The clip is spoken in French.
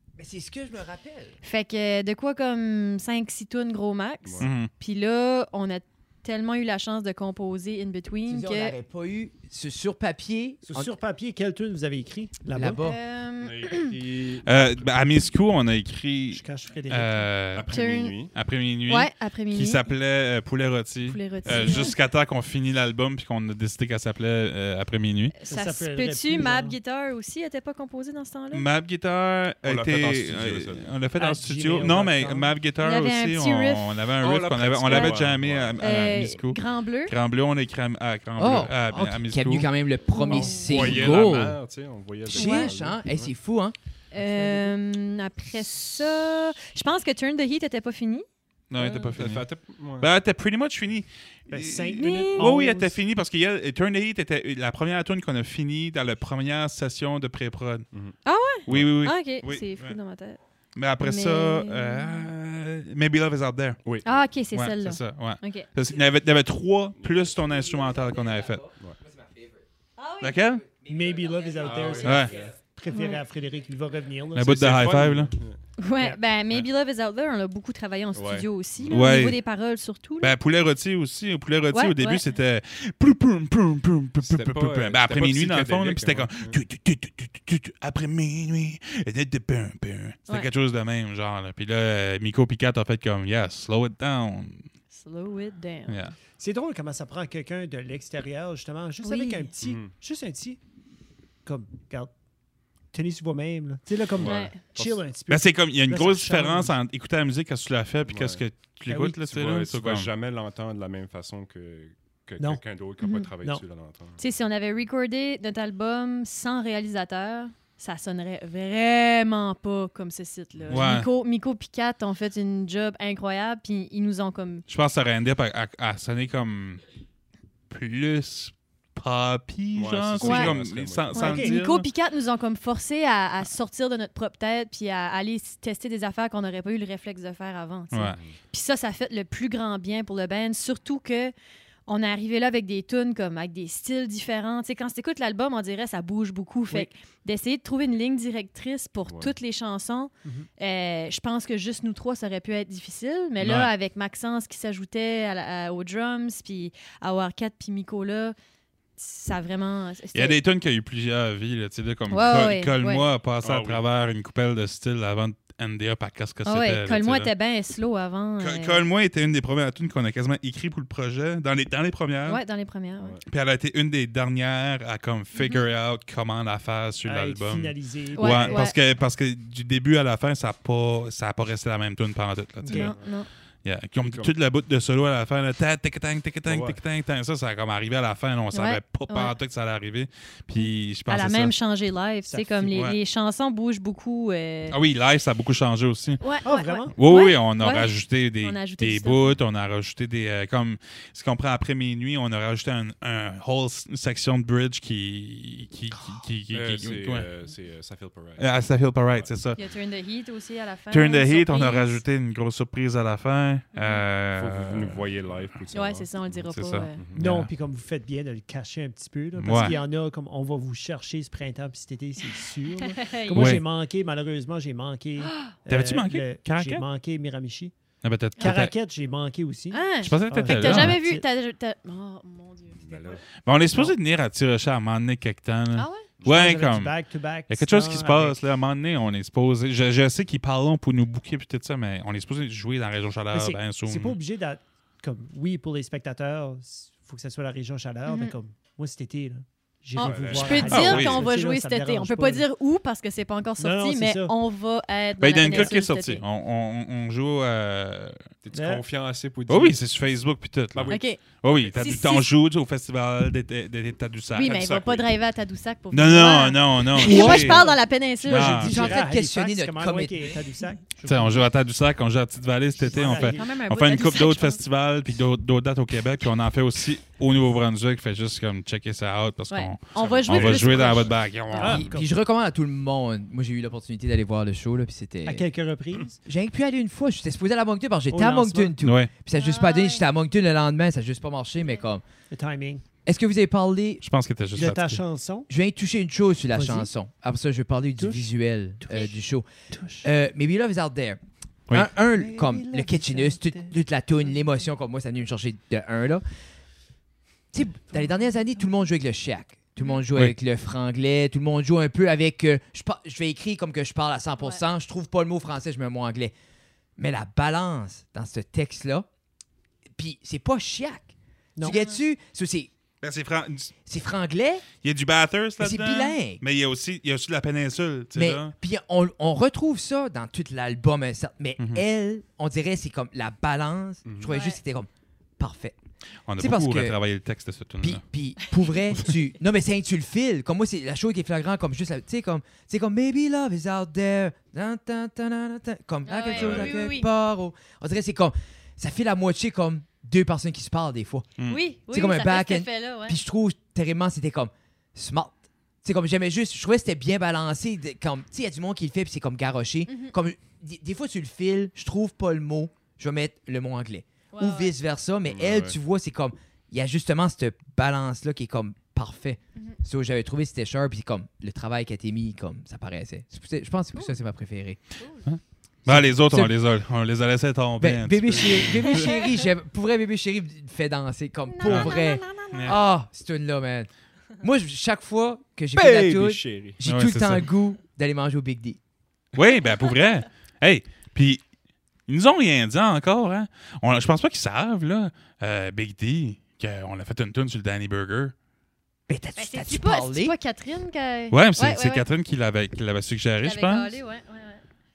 Mais c'est ce que je me rappelle. Fait que euh, de quoi comme 5-6 tunes gros max. Ouais. Mhm. Puis là, on a tellement eu la chance de composer in Tu between dis, on que. n'aurait pas eu ce sur papier. Sur- on- Sur papier, quelle tune vous avez écrit là-bas? Là-bas. On Euh, a écrit Euh, ben, à Miscou, on a Je écrit cache Frédéric. euh, après Turn- minuit. Après minuit ouais, après minuit. qui s'appelait euh, Poulet rôti. Poulet rôti. Euh, Jusqu'à temps qu'on finit l'album puis qu'on a décidé qu'elle s'appelait euh, Après minuit. ça Ça se s'appellerait peut-tu? plus, Mab genre. Guitar aussi n'était pas composée dans ce temps-là? Map Guitar a On l'a été- fait en studio, ça. euh, on l'a fait À en studio. gmail.com. Non, mais Map Il y Guitar avait un aussi, petit on, riff. on avait un On riff l'a qu'on avait, on l'avait pratiqué. jamais à, à Euh, Miscou. Grand Bleu. Grand Bleu, on l'a écrit à, à Grand Bleu. Oh, à, ok, Ah, ben, à qui a Miscou. venu quand même le premier On On single. voyait la mer, tu sais. On voyait le Chiche, hein? Hey, c'est fou, hein? Euh, après ça, je pense que Turn the Heat n'était pas fini. Non, elle était pas finie. Fait- fait- ouais. Ben, elle était pretty much finie. Ben, Euh, cinq oui, minutes, Oui, oui, elle onze. était finie parce que hier, Turn the Heat était la première tune qu'on a finie dans la première session de pré-prod. Mhm. Ah ouais? Oui, oui, oui. Ah, ok, Oui, c'est fou ouais. dans ma tête. Mais après Mais- ça, euh, Maybe Love is Out There. Oui. Ah, ok, c'est Ouais, celle-là. C'est ça, ouais. Ok. Parce qu'il y en avait, il y avait trois plus ton instrumental qu'on avait fait. Laquelle? Maybe Love is Out There, Ah c'est Ah, Ouais. préféré à Frédéric. Il va revenir. Là. La bout de C'est high fun. five, là. Ouais, ben Maybe Love is Out There, on l'a beaucoup travaillé en Ouais. studio aussi, là, Hein? Ouais. au niveau des paroles surtout. là. Ben, poulet rôti aussi. Au poulet rôti, Ouais, au début, ouais. c'était. Poum, poum, poum, poum, poum, C'était poum, pas, poum. euh, Ben, c'était après pas minuit, dans le fond, là, puis c'était comme. psychédélique, tu, tu, tu, tu, tu, tu, tu, tu, Après minuit. et de- de- pum, pum. C'était Ouais. quelque chose de même, genre. là. Puis là, euh, Miko Picat a fait comme. Yeah, slow it down. Slow it down. Yeah. C'est drôle comment ça prend quelqu'un de l'extérieur, justement, juste Oui. avec un petit, Mm. Mhm. juste un petit, comme, regarde, tenez sur vous-même, là. Tu sais, là, comme, Ouais. chill un petit peu. Ben, c'est comme. Il y a une Là, ça grosse change. différence entre écouter la musique quand tu la fais, puis Ouais. qu'est-ce que tu Ben l'écoutes, oui. là, Tu c'est là. vas, c'est tu vas comme- jamais l'entendre de la même façon que, que Non. Mm-hmm. quelqu'un d'autre qui n'a Mhm. pas travaillé Non. dessus va l'entendre. Tu sais, si on avait recordé notre album sans réalisateur, ça sonnerait vraiment pas comme ce site-là. Ouais. Miko, Miko Picat ont fait une job incroyable, puis ils nous ont comme. Je pense que ça aurait endé up à, à, à sonner comme plus poppy, Ouais, genre. c'est c'est ça, comme, ça serait sans, moi. sans Ok. le dire. Miko Picat nous ont comme forcé à, à sortir de notre propre tête, puis à aller s- tester des affaires qu'on n'aurait pas eu le réflexe de faire avant. tu sais. Euh, Ouais. Puis ça, ça fait le plus grand bien pour le band, surtout que on est arrivé là avec des tunes comme avec des styles différents. Tu sais, quand tu écoutes l'album, on dirait ça bouge beaucoup. Fait que d'essayer de trouver une ligne directrice pour Ouais. toutes les chansons, Mhm. Mm-hmm. euh, je pense que juste nous trois, ça aurait pu être difficile. Mais là, Ouais. avec Maxence qui s'ajoutait à la- à- aux drums, puis avoir 4 puis Miko là, ça a vraiment. Il y a des tunes qui ont eu plusieurs vies, là, tu sais, là, comme Ouais, Col- ouais, Colle-moi a passé Ah à oui. travers une coupelle de style avant de ender up à qu'est-ce que Ah c'était. ouais, là, Colle-moi tu sais, était bien slow avant. là. euh, Co- Colle-moi était une des premières tunes qu'on a quasiment écrit pour le projet, dans les, dans les premières. Ouais, dans les premières. ouais. Ouais. Puis elle a été une des dernières à comme figure out comment la faire sur à être l'album. finalisé. Ouais, ouais. Parce, que, parce que du début à la fin, ça n'a pas, ça a pas resté la même tune pendant tout. Là, tu sais, là. Non, non. Yeah. Comme Comme- toute la bout de solo à la fin, là, ta- tic tang tic tang Ouais. tic tang tang. ça, ça a comme arrivé à la fin, là, on savait pas partout que ça allait arriver. Puis je pense Elle a que c'est même ça. changé live. Tu Ça sais, comme fait- les, ouais. les chansons bougent beaucoup. euh, Ah oui, live, ça a beaucoup changé aussi. Ouais, Ah, ouais, vraiment? ouais. Oui, oui, Ouais, on a ouais. rajouté des, On a ajouté des du bouts, on a rajouté des. euh, comme ce qu'on prend après minuit, on a rajouté un, un whole s- section de bridge qui. qui, qui, qui, qui- Euh, qui- C'est ouais. euh, c'est, euh, Saffield Parade. Ah, ça feel pas right, c'est ça. Il y a Turn the Heat aussi à la fin. Turn the Heat, on a Surprise. Mm-hmm. rajouté une grosse surprise à la fin. Euh, Faut que vous nous voyez live. pour le Ouais, savoir. c'est ça, on le dira C'est pas. ça. euh. Non, Yeah. puis comme vous faites bien de le cacher un petit peu, là, parce Ouais. qu'il y en a comme on va vous chercher ce printemps puis cet été, c'est sûr. là. Hey. Comme moi, Ouais. j'ai manqué, malheureusement, j'ai manqué. euh, T'avais-tu manqué? le- Caraquet? J'ai manqué Miramichi. Ah, ben, t'as- t'as- Caraquette, j'ai manqué aussi. Hein? Je pensais que Ah, t'étais fait que T'as là. jamais Ah, vu. tu- t'as- t'as- Oh mon dieu. Ben là, Ben, on est supposé venir à Tirochet à un moment donné quelque temps. là. Ah ouais? ouais, J'avais du comme. back-to-back, Il y a quelque chose qui sans- se passe. Là, à un moment donné, on est supposé. Je, je sais qu'ils parlent pour nous bouquer et tout ça, mais on est supposé jouer dans la région Mais chaleur ben, c'est- bien soon. C'est pas obligé d'être. Comme, oui, pour les spectateurs, il faut que ça soit la région chaleur, mais comme, moi, cet été, là, j'irai On- vous je voir. Je à peux la dire Ah maison, oui. qu'on tu va sais, là, jouer ça cet été. me On dérange peut là. pas dire où parce que c'est pas encore Non, non, sorti, c'est mais ça. on va être. dans Ben, il y la a une cut qui est péninsule cet sorti. été. On, on- on joue euh, T'es-tu Ouais. confiant assez pour dire Oh oui, c'est sur Facebook puis tout. là. Ah oui. OK. Oh oui, t'as Si- du si- temps joues au festival d'été d'été de Tadoussac. Oui, mais il va Tadoussac, pas oui. driver à Tadoussac pour Non, venir non, voir. non, non. Mais Moi, tu je sais. parle dans la péninsule. Non. Je suis en train de questionner notre commitment. Ah. Tu sais, on joue à Tadoussac, on joue à Petite-Vallée cet été, on fait Quand même un On bout fait de une coupe Tadoussac, d'autres je pense. festivals, puis d'autres d'autres dates au Québec, puis on en fait aussi au Nouveau-Brunswick. Fait juste comme checker ça out parce Ouais. qu'on On va jouer on va plus jouer dans proche. votre bague. Ah, Puis, comme- puis je recommande à tout le monde. Moi, j'ai eu l'opportunité d'aller voir le show, là, puis c'était... À quelques reprises. J'ai pu aller une fois. J'étais supposé aller à Moncton parce que j'étais Au à lancement. Moncton, tout. Ouais, Puis ça a juste Ah pas donné. ouais. J'étais à Moncton le lendemain, ça a juste pas marché, mais comme... Le timing. Est-ce que vous avez parlé... je pense que t'es juste De ta là. chanson. Je viens de toucher une chose sur la Vas-y. chanson. Après ça, je vais parler du Touche. visuel euh, Touche. du show. Touche. Euh, Maybe Love is Out There. Oui. Un, un, Maybe comme love le is kitchinus, out toute, there. toute la toune, l'émotion, comme moi, ça a venu me chercher de un, là. Tu sais, dans les dernières années, tout le monde joue avec le chiac. Tout le monde joue Oui. avec le franglais. Tout le monde joue un peu avec. euh, je, par- je vais écrire comme que je parle à 100%. Je trouve pas le mot français, je mets le mot anglais. Mais la balance dans ce texte-là, puis c'est pas chiac. Non. Tu gagnes-tu? C'est- C'est Ben, c'est franc- c'est franglais, Il y a du Bathurst Mais c'est là-dedans. bilingue. Mais il y a aussi, il y a aussi de la péninsule, tu sais. Mais là. puis on, on retrouve ça dans tout l'album, un certain- mais Mhm. elle, on dirait c'est comme la balance. Je trouvais Ouais. juste que c'était comme parfait. On a C'est parce beaucoup que- retravaillé le texte de ce tune Puis là puis pour vrai, tu non mais c'est tu le fil. Comme moi c'est la chose qui est flagrante comme juste la- tu sais comme c'est comme maybe love is out there. Tan, tan, tan, tan, tan. Comme Ah ah, quelque ouais, chose oui, à oui, quelque oui. part, oh. On dirait c'est comme ça fait la moitié comme deux personnes qui se parlent des fois. Oui, oui, C'est comme oui, un ça fait back cet and- effet-là, ouais. Puis je trouve terriblement c'était comme smart. C'est comme j'aimais juste, je trouvais que c'était bien balancé. de- comme tu sais, il y a du monde qui le fait, puis c'est comme garoché. Mhm. Comme des, des fois tu le files, je trouve pas le mot, je vais mettre le mot anglais Ouais, ou ouais. vice versa. Mais Ouais, elle, ouais. tu vois, c'est comme il y a justement cette balance là qui est comme parfait. Mhm. So, j'avais trouvé c'était cher, puis comme le travail qui a été mis, comme ça paraissait. C'est pour ça- Je pense que c'est pour ça que c'est ma préférée. Ben, les autres, on c'est- les, a, on les a laissés tomber. Ben, un petit bébé, peu. chéri, bébé chéri, j'aime- pour vrai, bébé chéri fait danser comme Non, pour non, vrai. non, non, non, non. Ouais. Ah, cette tune-là, man. Moi, je- chaque fois que j'écoute la Baby tune, chérie. j'ai Ouais, tout le c'est temps ça. le goût d'aller manger au Big D. Oui, ben pour vrai. Hey, puis ils nous ont rien dit encore. Hein? On- je pense pas qu'ils savent, là, euh, Big D, qu'on a fait une tune sur le Danny Burger. Mais t'as-tu Ben, t'as-tu C'est-tu pas, c'est-tu parlé? pas Catherine qui a... Ouais, mais c'est c'est ouais. Catherine qui l'avait qui l'avait suggéré, je pense. Ouais, ouais, ouais.